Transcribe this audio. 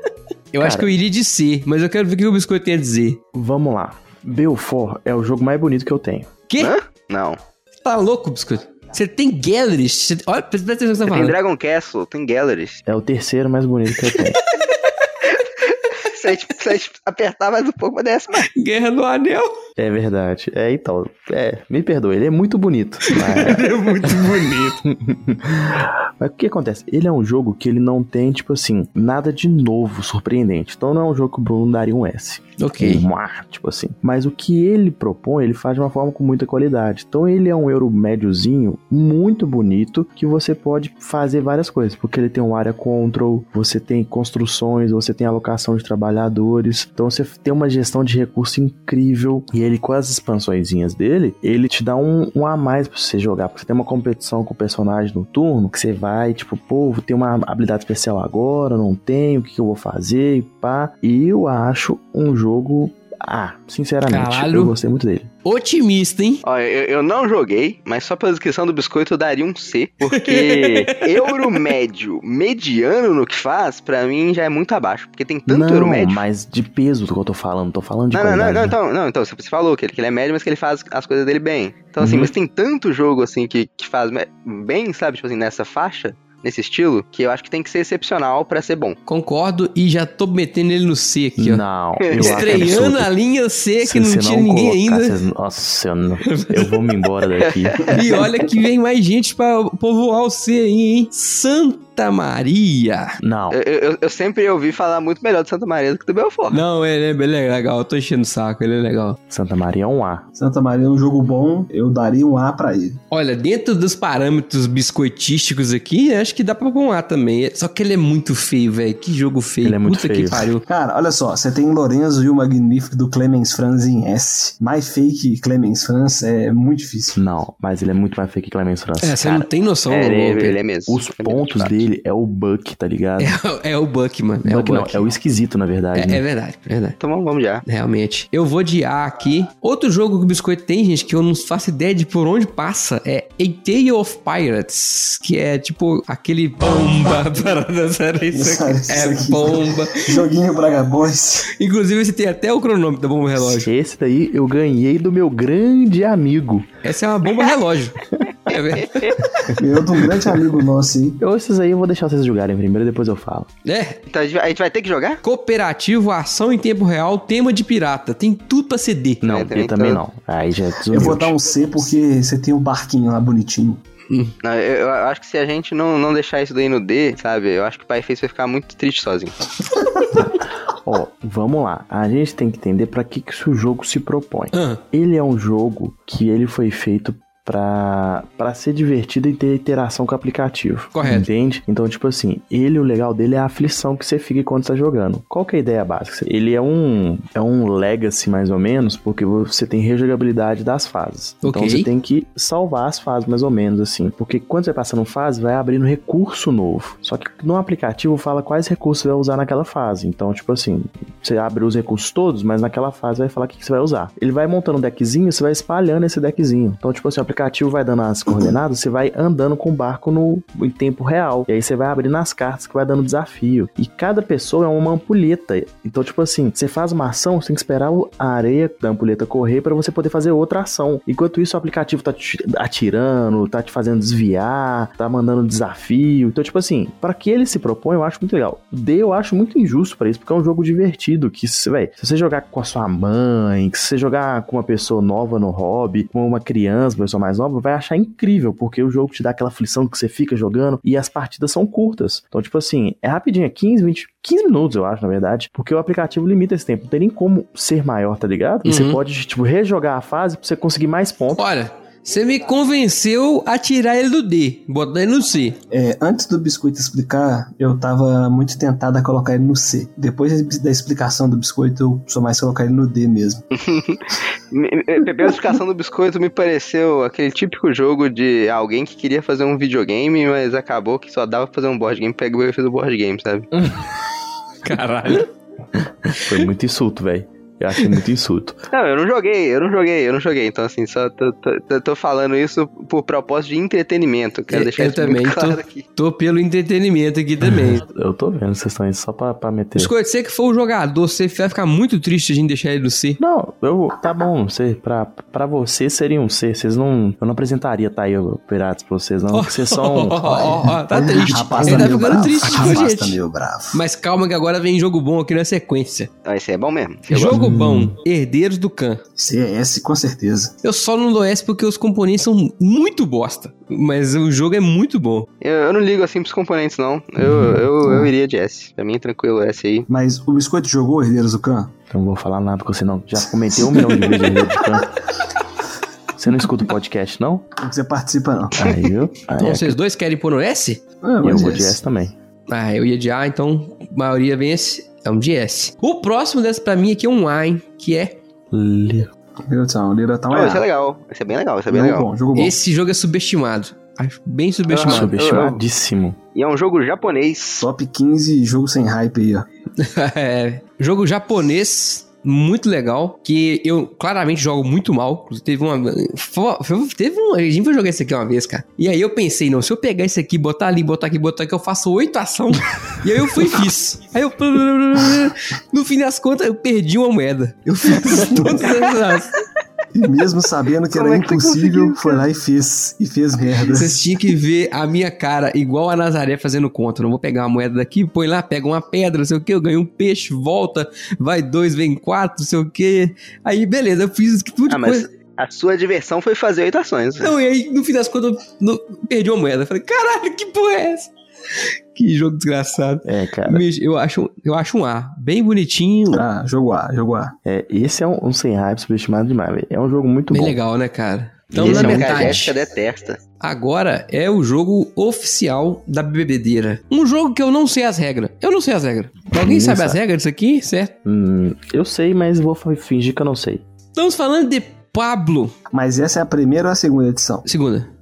Eu acho que eu iria de C, mas eu quero ver o que o Biscoito tem a dizer. Vamos lá. Belfort é o jogo mais bonito que eu tenho. Quê? Hã? Não. Tá louco, Biscoito? Você tem Gellish? Você- Olha, presta atenção no que você tá Tem falando. Dragon Castle, tem Galleries. É o terceiro mais bonito que eu tenho. Se a gente, se a gente apertar mais um pouco, vai desce mais. Guerra do Anel. É verdade. É, então. É, me perdoe, ele é muito bonito. Mas... É muito bonito. Mas o que acontece? Ele é um jogo que ele não tem, tipo assim, nada de novo, surpreendente. Então não é um jogo que o Bruno daria um S. ok. Um ar, tipo assim. Mas o que ele propõe, ele faz de uma forma com muita qualidade. Então ele é um euro médiozinho, muito bonito, que você pode fazer várias coisas. Porque ele tem um área control, você tem construções, você tem alocação de trabalhadores. Então você tem uma gestão de recurso incrível. E ele, com as expansõezinhas dele, ele te dá um, um a mais pra você jogar. Porque você tem uma competição com o personagem no turno, que você vai, tipo, pô, vou ter uma habilidade especial agora, não tenho, o que, que eu vou fazer, e pá. E eu acho um jogo... Ah, sinceramente, Caralho. eu gostei muito dele. Otimista, hein? Ó, eu, eu não joguei, mas só pela descrição do biscoito eu daria um C, porque euro médio, mediano no que faz, pra mim já é muito abaixo, porque tem tanto euro não, médio. mas de peso do que eu tô falando, tô falando de Não, não, não, qualidade. né? não, então, não, então, você você falou que ele, que ele é médio, mas que ele faz as coisas dele bem. Então, assim, Uhum. mas tem tanto jogo, assim, que, que faz me- bem, sabe, tipo assim, nessa faixa, nesse estilo, que eu acho que tem que ser excepcional pra ser bom. Concordo e já tô metendo ele no C aqui, tá ó. Não, eu acho Estreando absurdo. a linha C Se que não você tinha ninguém colocar, ainda. vocês- Nossa, eu, não- eu vou me embora daqui. E olha que vem mais gente pra povoar o C aí, hein? Santa Maria. Não, Eu, eu- eu- eu sempre ouvi falar muito melhor do Santa Maria do que do Belfort. Não, ele é, ele é legal. Eu tô enchendo o saco, ele é legal. Santa Maria é um A. Santa Maria é um jogo bom, eu daria um A pra ele. Olha, dentro dos parâmetros biscoitísticos aqui, acho que dá pra pôr um A também. Só que ele é muito feio, velho. Que jogo feio. Ele é muito Puta que feio. pariu. Cara, olha só, você tem Lorenzo e o Magnífico do Clemens Franz em S. My Fake Clemens Franz é muito difícil. Não, mas ele é muito mais feio que Clemens França. É, você Cara, não tem noção, É, ô, ele, ele Pedro. é mesmo. Então, Os Ele é mesmo, de pontos fato. dele é o Buck, tá ligado? é, o Buck, mano. É o Buck não, Buck. é o esquisito, na verdade. É, né? é verdade, é verdade. Então vamos, vamos já. Realmente. Eu vou de A aqui. Outro jogo que o Biscoito tem, gente, que eu não faço ideia de por onde passa, é A Tale of Pirates, que é tipo aquele bomba para dançar isso aqui. Isso É aqui. bomba. Joguinho Braga Boys. Inclusive, você tem até o cronômetro da bomba relógio. Esse daí eu ganhei do meu grande amigo. Essa é uma bomba relógio. É verdade. Eu de um grande amigo nosso aí. Eu, esses aí eu vou deixar vocês julgarem primeiro, depois eu falo. É. Então a gente vai- a gente vai ter que jogar? Cooperativo, ação em tempo real, tema de pirata. Tem tudo pra CD. Não, É, eu também também, tô- não. Aí já é Eu vou desumilde. dar um C porque você tem o barquinho lá bonitinho. Não, eu, eu acho que se a gente não, não deixar isso daí no D, sabe? Eu acho que o pai fez vai ficar muito triste sozinho. Ó, vamos lá. A gente tem que entender pra que, que o jogo se propõe. Ah, Ele é um jogo que ele foi feito pra, pra ser divertido e ter interação com o aplicativo. Correto. Entende? Então, tipo assim, ele, o legal dele é a aflição que você fica quando você tá jogando. Qual que é a ideia básica? Ele é um, é um legacy, mais ou menos, porque você tem rejogabilidade das fases. Então, Ok. você tem que salvar as fases, mais ou menos, assim. Porque quando você passa numa fase, vai abrindo recurso novo. Só que no aplicativo fala quais recursos você vai usar naquela fase. Então, tipo assim, você abre os recursos todos, mas naquela fase vai falar o que que você vai usar. Ele vai montando um deckzinho, você vai espalhando esse deckzinho. Então, tipo assim, o aplicativo vai dando as coordenadas, você vai andando com o barco no, em tempo real. E aí você vai abrindo as cartas que vai dando desafio. E cada pessoa é uma ampulheta. Então, tipo assim, você faz uma ação, você tem que esperar o- a areia da ampulheta correr pra você poder fazer outra ação. Enquanto isso, o aplicativo tá te atirando, tá te fazendo desviar, tá mandando desafio. Então, tipo assim, pra que ele se propõe, eu acho muito legal. O D eu acho muito injusto pra isso, porque é um jogo divertido. Que, se- véi, se você jogar com a sua mãe, que se você jogar com uma pessoa nova no hobby, com uma criança, uma pessoa mais nova, vai achar incrível, porque o jogo te dá aquela aflição que você fica jogando e as partidas são curtas. Então, tipo assim, é rapidinho, é 15, 20, 15 minutos, eu acho, na verdade, porque o aplicativo limita esse tempo. Não tem nem como ser maior, tá ligado? E você Uhum. pode, tipo, rejogar a fase pra você conseguir mais pontos. Olha, você me convenceu a tirar ele do D, botar ele no C. É, antes do biscoito explicar, eu tava muito tentado a colocar ele no C. Depois da explicação do biscoito, eu sou mais colocar ele no D mesmo. Me- me- Pela explicação do biscoito me pareceu aquele típico jogo de alguém que queria fazer um videogame, mas acabou que só dava pra fazer um board game, pegou e fez o board game, sabe? Caralho. Foi muito insulto, velho. Eu achei muito insulto. Não, eu não joguei, eu não joguei, eu não joguei. Então, assim, só tô, tô- tô- tô falando isso por propósito de entretenimento. Quero Eu- deixar eu isso muito também tô- claro aqui. Tô pelo entretenimento aqui também. Eu tô vendo, vocês estão aí só pra, pra meter. Biscoito, você que for o jogador, você vai ficar muito triste de gente deixar ele no C. Não, eu. Tá bom, você, pra, pra você seria um C. Vocês não. Eu não apresentaria Taio Piratas pra vocês, não. Porque vocês são. um Ó, ó, ó, tá triste. Rapaz, ele tá tá meio bravo. ficando triste com Rapaz, a tá gente. meio bravo. Mas calma que agora vem jogo bom aqui na sequência. Ah, esse é bom mesmo. Eu gosto. jogo gosto. bom, Herdeiros do Khan. CS, com certeza. Eu só não dou S porque os componentes são muito bosta. Mas o jogo é muito bom. Eu, eu não ligo assim pros componentes, não. Eu, Uhum. eu, eu iria de S. Pra mim, é tranquilo, S aí. Mas o biscoito jogou Herdeiros do Khan? Não vou falar nada com você, não. Já comentei um milhão de vezes no de canto. Você não escuta o podcast, não? Não que você participa, não. Aí eu. Aí Então é vocês dois querem pôr no S? Ah, que eu mas vou de yes. S também. Ah, eu ia de A, então a maioria vem S. É um de S. O próximo dessa pra mim aqui é um A, hein? Que é. Li- Liratão, Liratão Ah, é esse é A. legal. Esse é bem legal, esse é bem Jogo legal. bom, jogo bom. Esse jogo é subestimado. Acho bem subestimado. Subestimadíssimo. E é um jogo japonês. Top 15, jogo sem hype aí, ó. É, jogo japonês muito legal, que eu claramente jogo muito mal. Teve uma. fo- Teve um. A gente foi jogar isso aqui uma vez, cara. E aí eu pensei, não, se eu pegar isso aqui, botar ali, botar aqui, botar aqui, eu faço oito ação. e aí eu fui e fiz. Aí eu. No fim das contas, eu perdi uma moeda. Eu fiz todas as. E mesmo sabendo que era Como é que você impossível, conseguiu, foi lá e fez. E fez merda. Vocês tinham que ver a minha cara, igual a Nazaré fazendo conta. Não vou pegar uma moeda daqui, põe lá, pega uma pedra, não sei o que, eu ganho um peixe, volta, vai dois, vem quatro, não sei o que. Aí, beleza, eu fiz tudo de Ah, mas coisa. a sua diversão foi fazer oito ações. Não, e aí, no fim das contas, eu no- perdi uma moeda. Eu Falei, caralho, que porra é essa? Que jogo desgraçado. É, cara. Bicho, Eu acho, eu acho um A, bem bonitinho, Ah, jogo A, jogo A. É, esse é um, um sem hype subestimado demais, velho. É um jogo muito bem bom. legal, né, cara? Então, Esse na é um que a metade. Jéssica detesta. Agora é o jogo oficial da bebedeira. Um jogo que eu não sei as regras. Eu não sei as regras. Alguém Ninguém sabe, sabe. as regras disso aqui, certo? Hum, eu sei, mas vou fa- fingir que eu não sei. Estamos falando de Pablo. Mas essa é a primeira ou a segunda edição? Segunda.